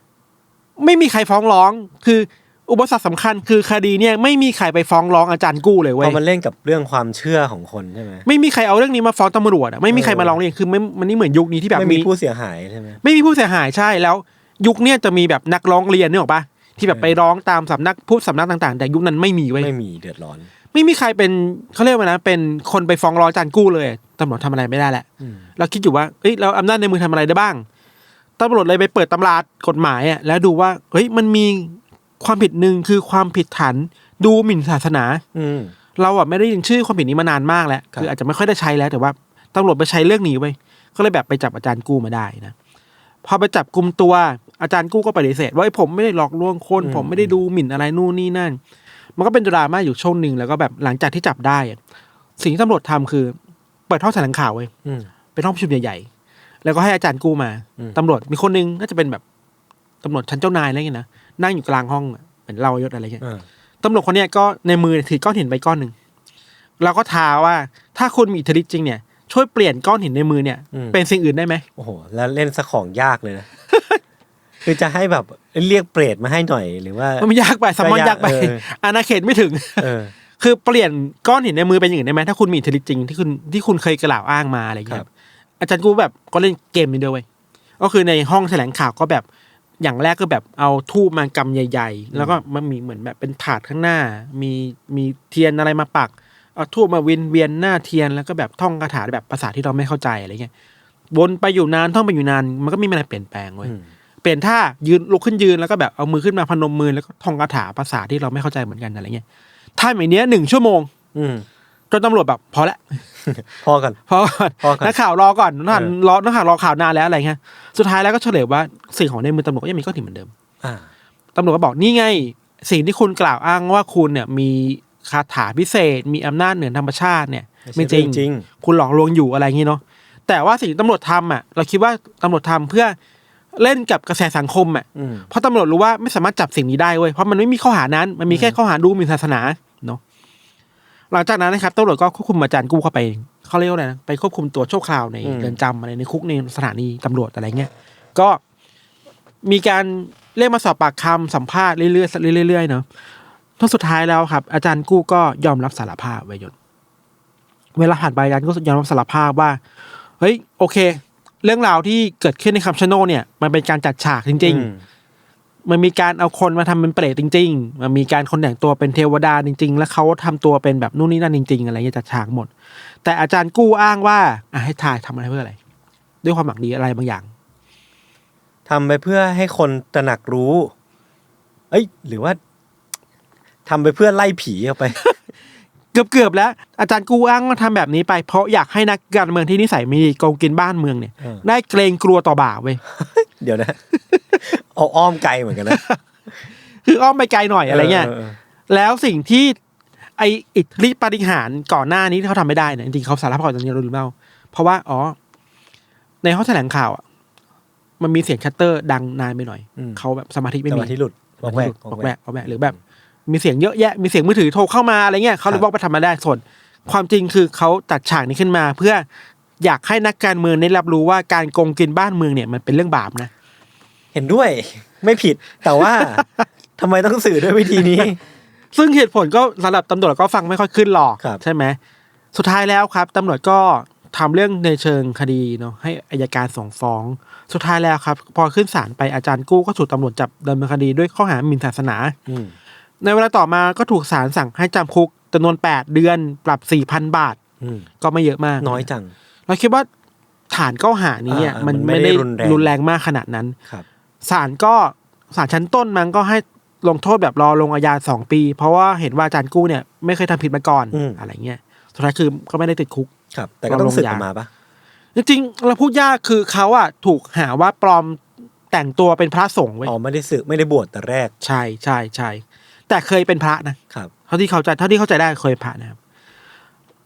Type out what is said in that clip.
ไม่มีใครฟ้องร้อง คืออุปสรรคสำคัญคือคดีเนี่ยไม่มีใครไปฟ้องร้องอาจารย์กู้เลยเพเว้ยราะมันเล่นกับเรื่องความเชื่อของคนใช่ไหม ไม่มีใครเอาเรื่องนี้มาฟ้องตำรวจอะไม่มีใครเออมาร้องเรียนคือไม่มันนี่เหมือนยุคนี้ที่แบบไม่มีผู้เสียหายใช่ไหมไม่มีผู้เสียหายใช่แล้ว ยุคเนี้ยจะมีแบบนักร้องเรียนเนี่ยหรอกปะ ที่แบบเออไปร้องตามสำนักพูดสำนักต่างๆ แต่ยุคนั้นไม่มีเว้ยไม่มีเดือดร้อน ไม่มีใครเป็นเขาเรียกว่านะ เป็นคนไปฟ้องร้องอาจารย์กู้เลยตำรวจทำอะไรไม่ได้แหละอืม เราคิดอยู่ว่าเอ้ยเราอำนาจในมือทำอะไรได้บ้างตำรวจเลยไปเปิดตำรากฎหมายอะแล้วดูว่าเฮ้ยมันมีความผิดหนึ่งคือความผิดฐานดูหมิ่นศาสนา อืม เราอะไม่ได้ยินชื่อความผิดนี้มานานมากแล้วครับ คืออาจจะไม่ค่อยได้ใช้แล้วแต่ว่าตำรวจไปใช้เรื่องนี้ไว้ยก็เลยแบบไปจับอาจารย์กู้มาได้นะพอไปจับกลุ่มตัว อาจารย์กู้ก็ปฏิเสธว่าไอ้ผมไม่ได้หลอกลวงคน ผมไม่ได้ดูหมิ่นอะไรนู่นนี่นั่น มันก็เป็นดราม่าอยู่ช่วงหนึ่งแล้วก็แบบหลังจากที่จับได้อะสิ่งที่ตำรวจทำคือ เปิดห้องแถลงข่าวไว้ยอืมเป็นห้องประชุมใหญ่ๆแล้วก็ให้อาจารย์กู้มาอืมตำรวจมีคนนึงน่าจะเป็นแบบตำรวจชั้นเจ้านายอะไรเงี้ยนะนั่งอยู่กลางห้องอะเหมือนเรายศอะไรเงี้ยอ่าตำรวจคนเนี้ยก็ในมือถือก้อนหินไปก้อนหนึ่งแล้วก็ท้าว่าถ้าคุณมีอิทธิฤทธิ์จริงเนี่ยช่วยเปลี่ยนก้อนหินในมือเนี่ยอืมเป็นสิ่งอื่นได้ไหมโอ้โหแล้วเล่นสของยากเลยนะ คือจะให้แบบเรียกเปรตมาให้หน่อยหรือว่ามันไม่ยากไปสมอนยากไปเอออาณาเขตไม่ถึงเออคือเปลี่ยนก้อนหินในมือเป็นอย่างอื่นได้ไหมถ้าคุณมีอิทธิฤทธิ์จริงที่คุณที่คุณเคยกล่าวอ้างมาอะไรอย่างเงี้ครัยบอาจารย์กูแบบก็เล่นเกมนี้ด้วยเว้ยก็คือในห้องแถลงข่าวก็แบบอย่างแรกก็แบบเอาทูบมากำใหญ่ ๆ แล้วก็มันมีเหมือนแบบเป็นถาดข้างหน้า มีมีเทียนอะไรมาปักเอาทูบมาเวียนเวียนหน้าเทียนแล้วก็แบบท่องคาถาแบบภาษาที่เราไม่เข้าใจอะไรเงี้ยวนไปอยู่นานท่องไปอยู่นานมันก็ไม่มีอะไรเปลี่ยนแปลงเว้ยอืมเปลี่ยนท่ายืนลุกขึ้นยืนแล้วก็แบบเอามือขึ้นมาพนมมือแล้วก็ท่องคาถาภาษาที่เราไม่เข้าใจเหมือนกันอะไรเงี้ยท่าแบบเนี้ยหนึ่งชั่วโมง อืมจนตำรวจแบบพอละพอกันพอก่อนพอก่อนนักข่าวรอก่อนนักข่าวเออรอนักข่าวรอข่าวนานแล้วอะไรเงี้ยสุดท้ายแล้วก็เฉลยว่าสิ่งของในมือตำรวจก็ยังมีก้อนหินเหมือนเดิมอ่าตำรวจก็บอกนี่ไง สิ่งที่คุณกล่าวอ้างว่าคุณเนี่ยมีคาถาพิเศษ มีอำนาจเหนือธรรมชาติเนี่ยไม่ไม่ใช่จริงจริง คุณหลอกลวงอยู่อะไรอย่างงี้เนาะแต่ว่าสิ่งที่ตำรวจทำอะ เราคิดว่าตำรวจทำเพื่อ เล่นกับกระแสสังคมอะอืมเพราะตำรวจรู้ว่าไม่สามารถจับสิ่งนี้ได้เว้ยเพราะมันไม่มีข้อหานั้น มันมีแค่ข้อหาดูหมิ่นศาสนาเนาะหลังจากนั้นนะครับตำรวจก็ควบคุมอาจารย์กู้เข้าไปเขาเรียกว่าอะไรนะไปควบคุมตัวชั่วคราวในอืมเรือนจำอะไรในคุกในสถานีตำรวจอะไรเงี้ยก็มีการเรียกมาสอบปากคำสัมภาษณ์เรื่อยๆเรื่อยๆเนาะท้งสุดท้ายแล้วครับ อาจารย์กู้ก็ยอมรับสารภาพไว้ยศเวลาผ่านไปอาจารย์ก็ยอมรับสารภาพว่า เฮ้ย โอเค เรื่องราวที่เกิดขึ้นในคำชะโนดเนี่ยมันเป็นการจัดฉากจริงอืมๆมันมีการเอาคนมาทำเป็นเปรตจริง ๆ มันมีการคนแต่งตัวเป็นเทวดาจริง ๆ แล้วเขาทำตัวเป็นแบบนู่นนี่นั่นจริง ๆ อะไรเงี้ยจัดฉากหมด แต่อาจารย์กู้อ้างว่าอะให้ทายทำอะไรเพื่ออะไร ด้วยความหวังดีอะไรบางอย่างทำไปเพื่อให้คนตระหนักรู้ เอ้ย หรือว่าทำไปเพื่อไล่ผีออกไป เกือบๆแล้ว อาจารย์กู้อ้างว่าทำแบบนี้ไปเพราะอยากให้นักการเมืองที่นิสัยไม่ดีโกงกินบ้านเมืองเนี่ย เออ ได้เกรงกลัวต่อบาปเว้ย เดี๋ยวนะ เอาอ้อมไกลเหมือนกันนะคืออ้อมไปไกลหน่อยอะไรเงี้ยออแล้วสิ่งที่ไออิทธิปาฏิหารย์ก่อนหน้านี้ที่เขาทำไม่ได้เนี่ยจริงๆเขาสารภาพก่อนตอนนี้เราลืมเล่าเพราะว่าอ๋อ ในห้องแถลงข่าวอะมันมีเสียงชัตเตอร์ดังนานไปหน่อยอืมเขาแบบสมาธิไม่จังหมีวะที่หลุดวอกแวกวอกแวกวอกแวกหรือแบบ มีเสียงเยอะแยะมีเสียงมือถือโทรเข้ามาอะไรเงี้ยเขาเลยครับบอกไปทำมาได้ส่วน ความจริงคือเขาตัดฉากนี้ขึ้นมา เพื่ออยากให้นักการเมืองได้รับรู้ว่าการโกงกินบ้านเมืองเนี่ยมันเป็นเรื่องบาปนะ เห็นด้วยไม่ผิดแต่ว่าทำไมต้องสื่อด้วยวิธีนี้ ซึ่งเหตุผลก็สำหรับตำรวจก็ฟังไม่ค่อยขึ้นหรอกครับใช่ไหมสุดท้ายแล้วครับตำรวจก็ทำเรื่องในเชิงคดีเนาะให้อายการส่งฟ้อง สุดท้ายแล้วครับ พอขึ้นศาลไปอาจารย์กู้ก็ถูกตำรวจจับดำเนินคดีด้วยข้อหาหมิ่นศาสนาอืม ในเวลาต่อมาก็ถูกศาลสั่งให้จำคุกจำนวน8เดือนปรับ4,000บาท อืมก็ไม่เยอะมากน้อยจัง เราคิดว่าฐานข้อหานี้อะอ่ามัมันนไม่ไม่ได้ได้รุนแรง รุนแรงมากขนาดนั้น ครับ ศาลก็ศาลชั้นต้นมันก็ให้ลงโทษแบบรอลงอาญาสองปี เพราะว่าเห็นว่าอาจารย์กู้เนี่ยไม่เคยทำผิดมาก่อนอืมอะไรเงี้ยสุดท้ายคือก็ไม่ได้ติดคุก ครับ แต่ก็ต้องเราลงสึกยาออกมาปะจริงๆเราพูดยากคือเขาอะถูกหาว่าปลอมแต่งตัวเป็นพระสงฆ์เว้ยอ๋อไม่ได้สึกไม่ได้บวชแต่แรก ใช่ใช่ใช่ แต่เคยเป็นพระนะครับเท่าที่เข้าใจเท่าที่เข้าใจได้เคยผ่านนะครับ